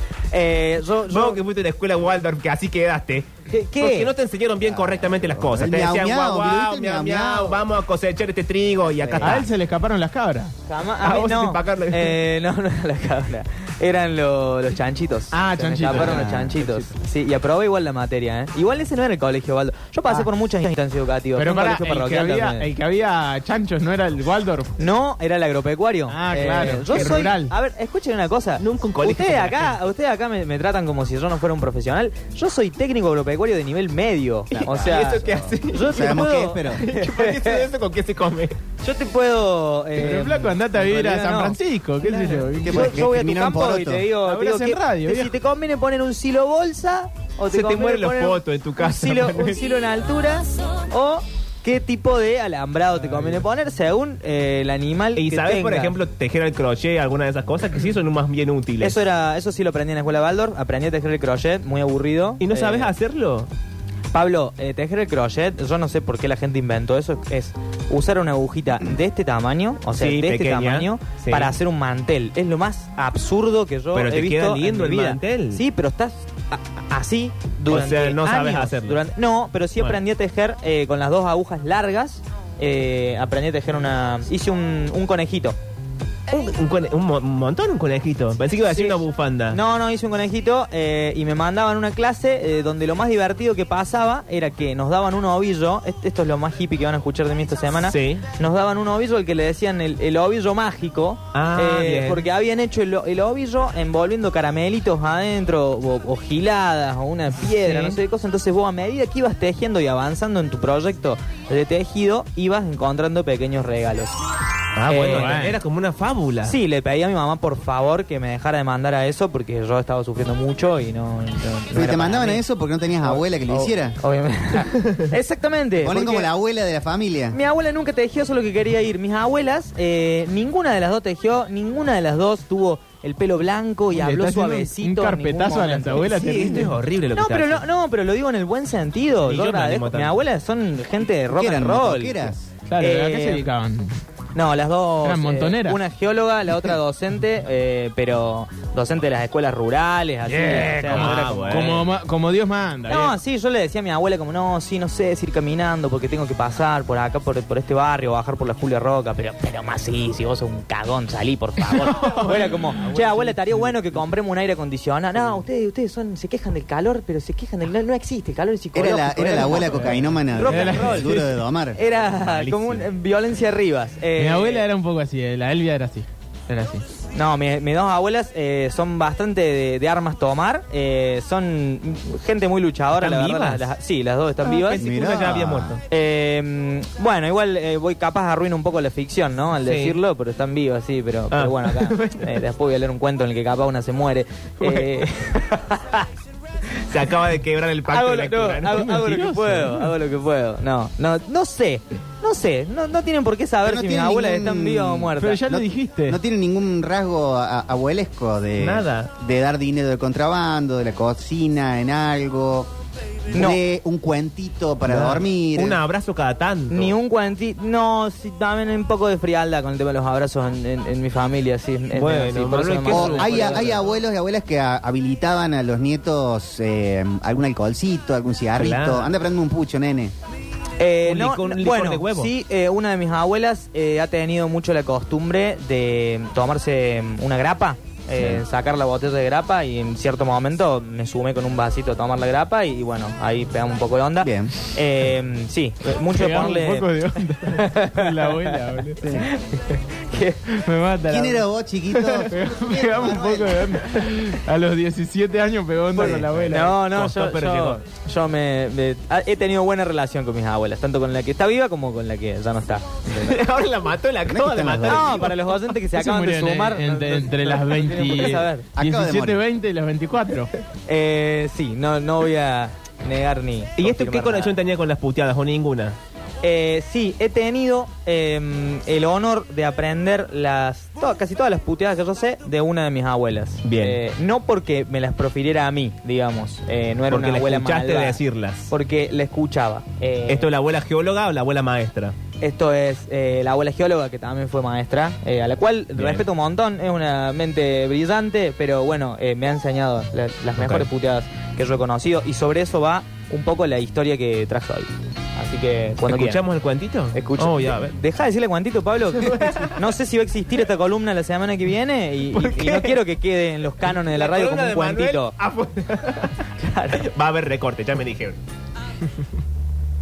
Eh, yo, yo- Yo que fuiste en la escuela Waldorf, que así quedaste. ¿Qué- Ah, qué? Porque no te enseñaron bien correctamente las cosas. El Te decían, miau, miau, guau, guau, ¿viste el miau, miau, miau, miau? vamos a cosechar este trigo y acá A él Ah, está. se le escaparon las cabras. Jamás, Ah, a mí vos sin no. pagarle. Eh, no, no era la cabra. Eran lo- los chanchitos. Ah, Se chanchitos. Me escaparon Ah, los chanchitos. Sí, y aprobé igual la materia, ¿eh? Igual ese no era el colegio, Baldo. Yo pasé por muchas instancias educativas. Ah. Fue Pero un para, colegio el que, parroquial había, también. el que había chanchos no era el Waldorf. No, era el agropecuario. Eh, Ah, claro, yo el soy. rural. A ver, escuchen una cosa. Nunca un colegio Ustedes para la acá, ustedes acá me, me tratan como si yo no fuera un profesional. Yo soy técnico agropecuario de nivel medio. O sea. ¿Y eso qué hace? Yo te Sabemos qué es, puedo. pero. ¿Por qué se- eso con qué se come? Yo te puedo. eh, Pero flaco, andate a en vivir a realidad San no. Francisco, qué sé yo. ¿Qué Yo, pues, yo voy a tu terminan campo y poroto. te digo, te digo Hablas en que- radio, que viejo. si te conviene poner un silo bolsa o te Se te conviene mueren los poner un- potos en tu un casa, silo- Un silo, Manuel. en altura o qué tipo de alambrado te conviene poner según eh, el animal ¿Y que sabes, tenga. por ejemplo, tejer al crochet, alguna de esas cosas que sí son más bien útiles? eso era eso sí lo aprendí en la escuela Baldor, aprendí a tejer el crochet, muy aburrido. ¿Y no sabes Eh, hacerlo? Pablo, eh, tejer el crochet, yo no sé por qué la gente inventó eso, es usar una agujita de este tamaño, o sea, Sí, de este pequeña, tamaño, sí. para hacer un mantel. Es lo más absurdo que yo Pero he te visto queda lindo en mi el vida. mantel. Sí, pero estás a- a- así durante sea, no sabes años. hacerlo. Durante- no, pero sí Bueno. aprendí a tejer eh, con las dos agujas largas, eh, aprendí a tejer una... Hice un, un conejito. Un, un cone- un mo- un montón, un conejito. Pensé que iba a decir Sí. una bufanda. No, no, hice un conejito eh, y me mandaban a una clase eh, donde lo más divertido que pasaba era que nos daban un ovillo, est- esto es lo más hippie que van a escuchar de mí esta semana, Sí. nos daban un ovillo al que le decían el, el ovillo mágico, eh, Ah, bien. porque habían hecho el, o- el ovillo envolviendo caramelitos adentro o, o giladas o una piedra, Sí. no sé qué cosa, entonces vos a medida que ibas tejiendo y avanzando en tu proyecto de tejido, ibas encontrando pequeños regalos. Ah, Eh, bueno, bueno. era como una fábula. Sí, le pedí a mi mamá por favor que me dejara de mandar a eso porque yo estaba sufriendo mucho y no. no- no era Pero te para mandaban mí. a eso porque no tenías abuela que lo O- hiciera. Obviamente. Exactamente. Ponen como Oh. porque la abuela de la familia. Mi abuela nunca tejió, eso es lo que quería ir. Mis abuelas, eh, ninguna de las dos tejió, ninguna de las dos tuvo el pelo blanco y Le habló estás haciendo un- suavecito. un en ningún carpetazo a las momento. abuelas, Sí, Sí, terrible. esto es horrible lo que No, está pero lo, haciendo. no, pero lo digo en el buen sentido. Ni Yo yo me agradezco. animo tanto. Mis abuelas son gente de rock ¿Qué eran, and roll. motoqueras? Claro, ¿a qué Eh, se dedicaban? No, las dos. Eran eh, montoneras. una geóloga, la otra docente, eh, pero docente de las escuelas rurales, así. Yeah, o sea, como, era ah, como- bueno. como, ma- como Dios manda. No, bien. sí, yo le decía a mi abuela como, no, sí, no sé, es ir caminando porque tengo que pasar por acá, por, por este barrio, bajar por la Julia Roca, pero, pero más sí, si vos sos un cagón, salí, por favor. Era como, che, abuela, estaría bueno que compremos un aire acondicionado. No, ustedes, ustedes son, se quejan del calor, pero se quejan del... No, no existe, el calor es Era psicológico. la, era la abuela como- cocainómana. Rock Era and roll. Duro de domar. Era Malísimo. como una violencia eh, arriba. Mi abuela era un poco así, eh, la Elvia era así. Era así. No, mi- mis dos abuelas eh, son bastante de, de armas tomar. eh, son gente muy luchadora, ¿Están la verdad. vivas? las- las- sí, las dos están Ah, vivas. pensé que Mirá. una ya había muerto. Eh, bueno, igual eh, voy capaz arruino un poco la ficción, ¿no? Al Sí. decirlo, pero están vivas, sí, pero, pero Ah. bueno, acá eh, después voy a leer un cuento en el que capaz una se muere. Eh, Se acaba de quebrar el pacto hago, de lo, lectura, no, ¿no? hago- hago lo que Mentiroso. puedo, hago lo que puedo. No, no, no sé, no sé, no, no tienen por qué saber Pero no si mis tienen abuelas ningún- están vivas o muertas. Pero ya lo dijiste. No tiene ningún rasgo a- abuelesco de. Nada. De dar dinero de contrabando, de la cocina, en algo. No. De un cuentito para dormir. Un abrazo cada tanto. Ni un cuentito. No, sí, también un poco de frialdad con el tema de los abrazos en, en- en mi familia, sí. en- en- Bueno, sí, por Manuel, eso Oh, me ¿qué mando O supo, un hay, abrazo. hay abuelos y abuelas que a- habilitaban a los nietos eh, algún alcoholcito, algún cigarrito. Claro. Anda prende un pucho, nene. Eh, Un no, licor- un no, licor bueno, de huevo. sí, eh, una de mis abuelas eh, ha tenido mucho la costumbre de tomarse mm, una grapa, eh, sacar la botella de grapa y en cierto momento me sumé con un vasito a tomar la grapa y, bueno, ahí pegamos un poco de onda. Bien. Eh, sí, eh, mucho de Pegaba ponerle... un poco de onda. la abuela, boludo. Me mata. ¿Quién la- era vos, chiquito? Pegaba un poco de onda. A los 17 años pegó onda con la abuela. No, no, Costó, yo, pero yo- llegó. yo me, me- ah, he tenido buena relación con mis abuelas, tanto con la que está viva como con la que ya no está. Ahora la mató, la acaba de están los matar. No, para los docentes que se Ese acaban de murió en- sumar. en- entre, no- no- entre no- las no tienen por qué 20, saber. Acaba de 17, morir. 20 y las 24. Eh, sí, no, no voy a negar ni. ¿Y esto qué confirmar conexión nada. tenía con las puteadas o ninguna? Eh, sí, he tenido eh, el honor de aprender las to- casi todas las puteadas que yo sé de una de mis abuelas. Bien. Eh, no porque me las profiriera a mí, digamos. Eh, no era Porque una la abuela escuchaste malvada. decirlas. Porque la escuchaba. Eh, ¿Esto es la abuela geóloga o la abuela maestra? Esto es eh, la abuela geóloga, que también fue maestra, eh, a la cual Bien. respeto un montón, es una mente brillante, pero bueno, eh, me ha enseñado la- las mejores puteadas que yo he conocido y sobre eso va un poco la historia que traje hoy. Así que cuando ¿Escuchamos el cuentito? quieran. Escucha. Oh, ya, a ver. Deja de decirle guantito, Pablo. que no sé si va a existir esta columna la semana que viene y, ¿Por y- y qué? no quiero que quede en los cánones de la radio como columna un de Manuel cuentito. afuera. Claro. Va a haber recorte, ya me dijeron.